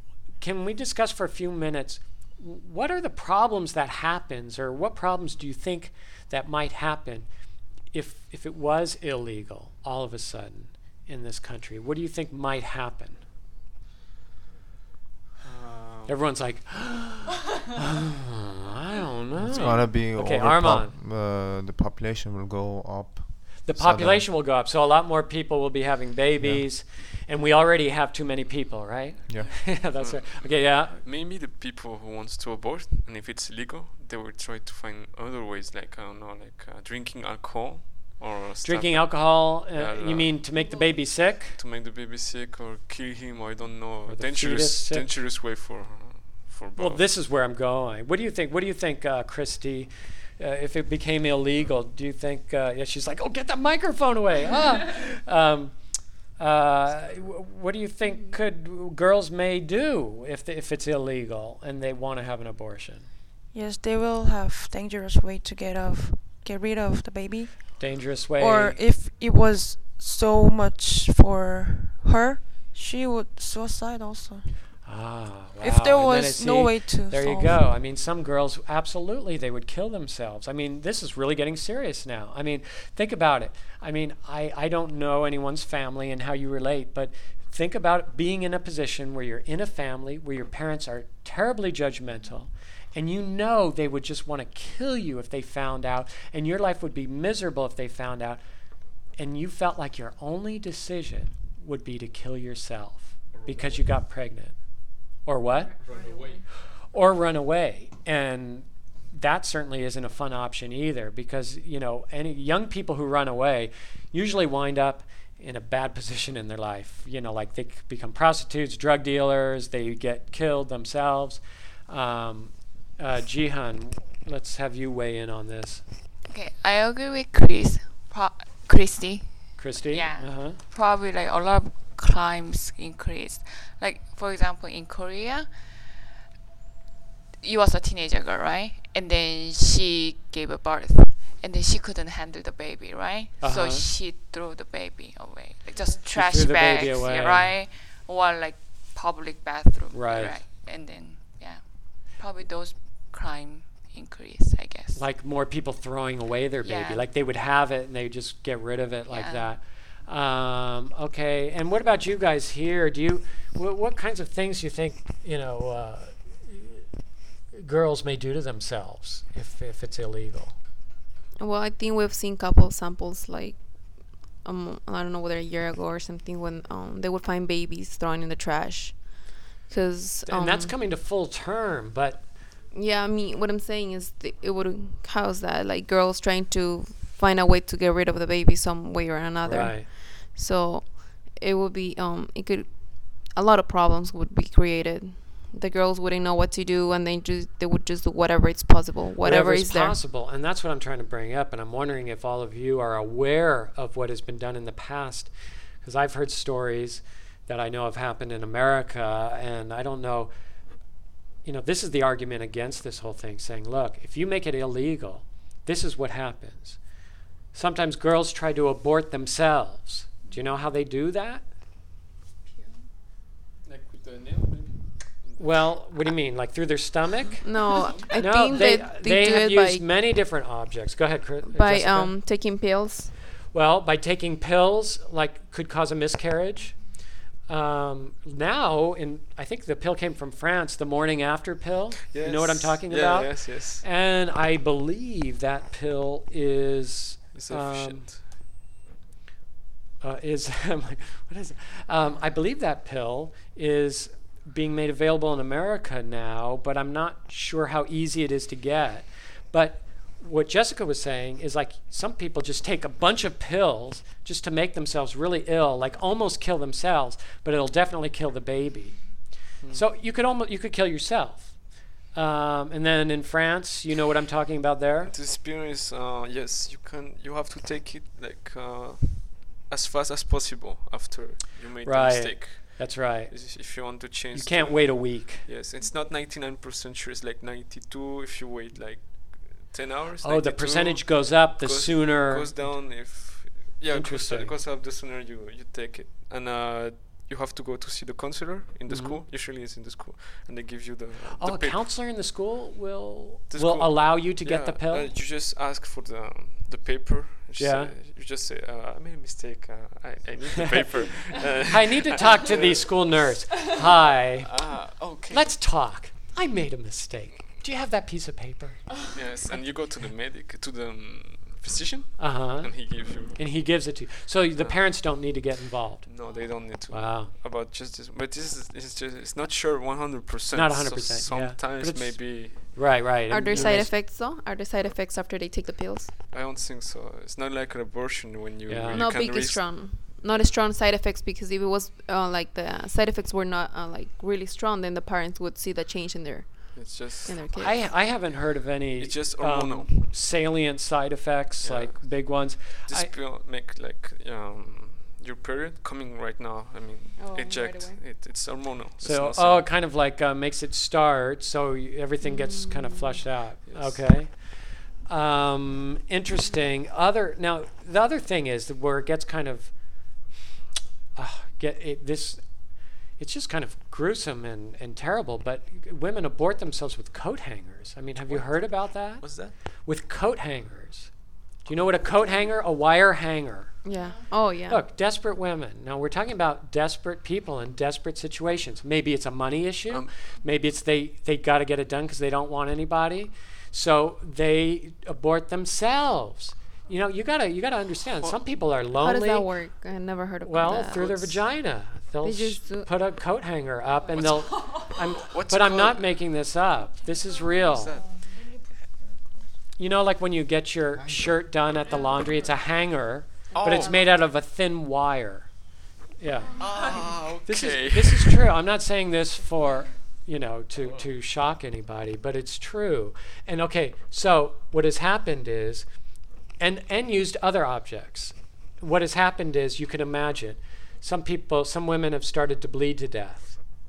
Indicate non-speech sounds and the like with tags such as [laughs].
can we discuss for a few minutes what are the problems that happens, or what problems do you think that might happen if if it was illegal all of a sudden in this country? What do you think might happen? Everyone's like, I don't know. It's gonna be Hmm. Okay, overpop- Armand. uh, the population will go up. the Southern. population will go up, so a lot more people will be having babies, and we already have too many people, right? Yeah. [laughs] that's right. Okay, yeah. Maybe the people who wants to abort, and if it's legal, they will try to find other ways, like I don't know, like uh, drinking alcohol or stuff Drinking alcohol, uh, Yeah, you uh, mean to make the baby sick? to make the baby sick or kill him. Or I don't know, Or the fetus dangerous, sick. dangerous way for for both. Well, this is where I'm going. What do you think? What do you think, uh, Christy? Uh, if it became illegal, do you think? Uh, yeah, she's like, "Oh, get that microphone away!" [laughs] Ah. um, uh, w- what do you think could girls may do if the, if it's illegal and they want to have an abortion? Yes, they will have dangerous way to get off, get rid of the baby. Dangerous way. Or if it was so much for her, she would suicide also. Ah, wow. If there And then was it's no the- way to There you solve. go. I mean, some girls absolutely they would kill themselves. I mean, this is really getting serious now. I mean, think about it. I mean, I I don't know anyone's family and how you relate, but think about being in a position where you're in a family where your parents are terribly judgmental and you know they would just want to kill you if they found out and your life would be miserable if they found out and you felt like your only decision would be to kill yourself because you got pregnant or what or run away and that certainly isn't a fun option either because you know any young people who run away usually wind up in a bad [laughs] position in their life you know like they c- become prostitutes drug dealers they get killed themselves um, uh, jihan let's have you weigh in on this Okay, I agree with Chris. Pro- Christy. christy Yeah. uh-huh. Probably like a lot of crimes increased. Like for example, in Korea, you was a teenager girl, right? And then she gave a birth, and then she couldn't handle the baby, right? Uh-huh. So she threw the baby away, like just threw trash the bags, baby yeah, away. right? Or like public bathroom, Right. And then yeah, probably those crime increase, I guess. like more people throwing away their baby Yeah. like they would have it and they just get rid of it like Yeah. that um, okay and what about you guys here do you wh- what kinds of things you think you know uh, girls may do to themselves if, if it's illegal Well, I think we've seen couple samples like um I don't know whether a year ago or something when um they would find babies thrown in the trash. Cause and um, that's coming to full term but yeah, I mean what I'm saying is th- it would cause that like girls trying to find a way to get rid of the baby some way or another. right So it would be um it could a lot of problems would be created. The girls wouldn't know what to do and they just they would just do whatever it's possible, whatever, Whatever's is there. possible and that's what i'm trying to bring up and i'm wondering if all of you are aware of what has been done in the past because i've heard stories that i know have happened in america and i don't know you know this is the argument against this whole thing saying look if you make it illegal this is what happens sometimes girls try to abort themselves do you know how they do that like with the nail, maybe. well what do you mean like through their stomach No, I no, think they, that they they, do have it used by many different objects. Go ahead, Chris. by Jessica. um taking pills. Well, by taking pills, like could cause a miscarriage. Um, now, in I think the pill came from France, the morning after pill. You know what I'm Yes. talking Yeah, about? Yes, yes. And I believe that pill is It's um, efficient. uh, is [laughs] I'm like, what is it? Um, I believe that pill is being made available in America now, but I'm not sure how easy it is to get. But what Jessica was saying is like some people just take a bunch of pills just to make themselves really ill, like almost kill themselves, but it'll definitely kill the baby. So you could almost you could kill yourself. Um, and then in France, you know what I'm talking about there. This pill is uh, yes, you can. You have to take it like uh, as fast as possible after you made Right. the mistake. That's right. This is- If you want to change, You to- can't wait a week. Yes, it's not 99% sure. It's like 92 if you wait like 10 hours. Oh, the 92 percentage goes up the goes- sooner. goes down if yeah, it goes, down- Interesting. it goes up the sooner you you take it, and uh, you have to go to see the counselor in the Mhm. school. Usually, it's in the school, and they give you the Oh, the a pill. counselor in the school will The will school- allow you to Yeah, get the pill. Uh, you just ask for the the paper. You just Yeah. say- you just say uh, I made a mistake. Uh, I, I need [laughs] the paper. Uh, I need to talk to [laughs] the school nurse. Hi. Ah, okay. Let's talk. I made a mistake. Do you have that piece of paper? Yes, and you go to the medic to the um, physician, Uh huh. and he gives you. And he gives it to you. So the Uh. parents don't need to get involved. No, they don't need to. Wow. About just this, but this is it's just it's not sure 100. percent Not 100%, yeah. Sometimes But it's- maybe Right, right. Are and there you side risk- effects though? Are there side effects after they take the pills? I don't think so. It's not like an abortion when you, Yeah. you not can big risk- strong. Not as strong side effects because if it was uh, like the side effects were not uh, like really strong, then the parents would see the change in their It's just in their kids. I, I haven't heard of any It's just um, hormonal. salient side effects Yeah. like big ones. this I- will make like um, your period coming right now. I mean, Oh, right eject. away. it, it's hormonal. It's So, not oh, some- it kind of like uh, makes it start, so y- everything gets kind of flushed out. Yes. Okay. Um, interesting. Other now, the other thing is that where it gets kind of uh, get it, this. It's just kind of gruesome and, and terrible. But women abort themselves with coat hangers. I mean, have you heard about that? What's that? With coat hangers. Do you know what a coat hanger? A wire hanger. yeah. Oh yeah. Look, desperate women. Now we're talking about desperate people in desperate situations. Maybe it's a money issue. Um, Maybe it's they they got to get it done because they don't want anybody. So they abort themselves. You know, you gotta you gotta understand. Well, Some people are How lonely. does that work? I never heard of Well, that. through their What's- vagina, they'll They sh- just uh, do- put a coat hanger up, and [laughs] they'll. What's- I'm, What's but I'm not called- making this up. This is real. What's that? You know, like when you get your shirt done at the laundry, it's a hanger, but it's Oh. made out of a thin wire. Yeah. Ah, okay. This is this is true. I'm not saying this for you know to to shock anybody, but it's true. And okay, so what has happened is, and and used other objects. What has happened is you can imagine, some people, some women have started to bleed to death.